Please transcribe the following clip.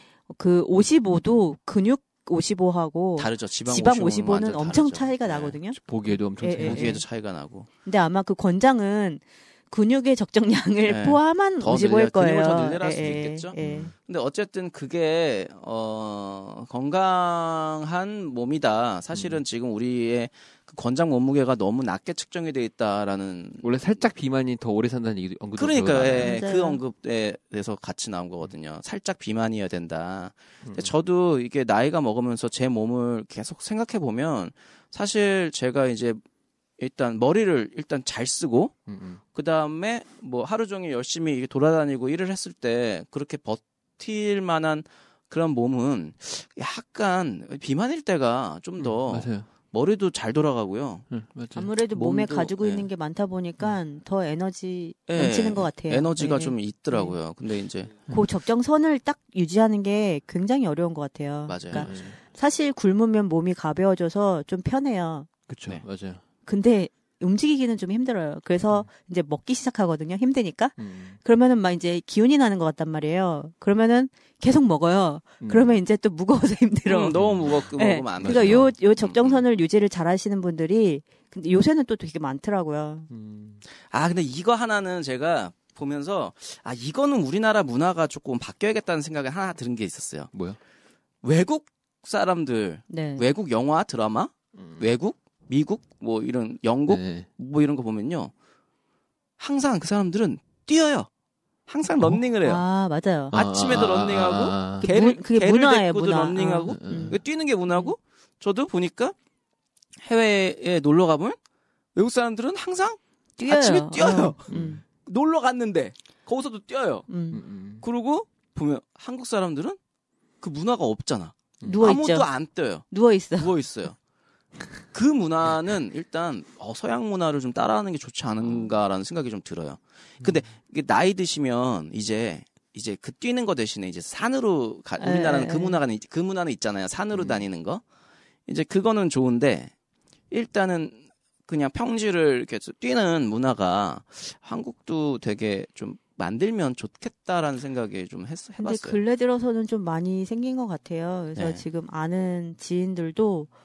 그 55도 근육 55하고 다르죠. 지방, 지방 55는 55는, 완전 엄청 다르죠. 차이가 예. 나거든요. 보기에도 엄청 예, 차이. 예, 나죠. 보기에도 차이가 나고 근데 아마 그 권장은 근육의 적정량을 예. 포함한 더 55일 늘려- 근육을 거예요. 더 늘려라 할 수도 예, 예, 있겠죠? 예. 음. 근데 어쨌든 그게 어 건강한 몸이다. 사실은 지금 우리의 그 권장 몸무게가 너무 낮게 측정이 돼 있다라는 원래 살짝 비만이 더 오래 산다는 얘기도 언급도 그러니까 들어가요. 예, 맞아요. 그 언급에 대해서 같이 나온 거거든요. 살짝 비만이어야 된다. 음. 근데 저도 이게 나이가 먹으면서 제 몸을 계속 생각해 보면 사실 제가 이제 일단 머리를 일단 잘 쓰고 음, 음. 그 다음에 뭐 하루 종일 열심히 이게 돌아다니고 일을 했을 때 그렇게 버틸 만한 그런 몸은 약간 비만일 때가 좀 더 음, 맞아요. 머리도 잘 돌아가고요. 음, 맞아요. 아무래도 몸에 몸도, 가지고 예. 음. 있는 게 많다 보니까 더 에너지 예, 넘치는 것 같아요. 에너지가 예. 좀 있더라고요. 근데 이제 그 적정선을 딱 유지하는 게 굉장히 어려운 것 같아요. 맞아요. 그러니까 네. 사실 굶으면 몸이 가벼워져서 좀 편해요. 그렇죠. 네. 맞아요. 근데 움직이기는 좀 힘들어요. 그래서 음. 이제 먹기 시작하거든요. 힘드니까. 음, 그러면은 막 이제 기운이 나는 것 같단 말이에요. 그러면은 계속 먹어요. 음. 그러면 이제 또 무거워서 힘들어. 음, 너무 무겁게 예. 먹으면 안 음, 돼요. 그러니까 요, 요 적정선을 유지를 잘 하시는 분들이 근데 요새는 또 되게 많더라고요. 음. 아 근데 이거 하나는 제가 보면서 아 이거는 우리나라 문화가 조금 바뀌어야겠다는 생각을 하나 들은 게 있었어요. 뭐야? 외국 사람들 네. 외국 영화 드라마 외국 미국 뭐 이런 영국 네. 뭐 이런 거 보면요 항상 그 사람들은 뛰어요. 항상 런닝을 해요. 아 맞아요. 아침에도 런닝하고 그 개를, 문- 그게 개를 문화예요, 데리고도 문화. 런닝하고 어. 음. 그 뛰는 게 문화고 저도 보니까 해외에 놀러 가면 외국 사람들은 항상 뛰어요. 아침에 뛰어요. 어, 음, 놀러 갔는데 거기서도 뛰어요. 음. 그러고 보면 한국 사람들은 그 문화가 없잖아. 누워 있죠. 아무도 안 떠요. 누워 있어. 누워 있어요. 그 문화는 일단 어, 서양 문화를 좀 따라하는 게 좋지 않은가라는 생각이 좀 들어요. 근데 음. 이게 나이 드시면 이제 이제 그 뛰는 거 대신에 이제 산으로 가, 에, 우리나라는 에, 그 에. 문화가 있- 그 문화는 있잖아요. 산으로 음. 다니는 거. 이제 그거는 좋은데 일단은 그냥 평지를 이렇게 뛰는 문화가 한국도 되게 좀 만들면 좋겠다라는 생각이 좀 했, 근데 해봤어요. 근래 들어서는 좀 많이 생긴 것 같아요. 그래서 네. 지금 아는 지인들도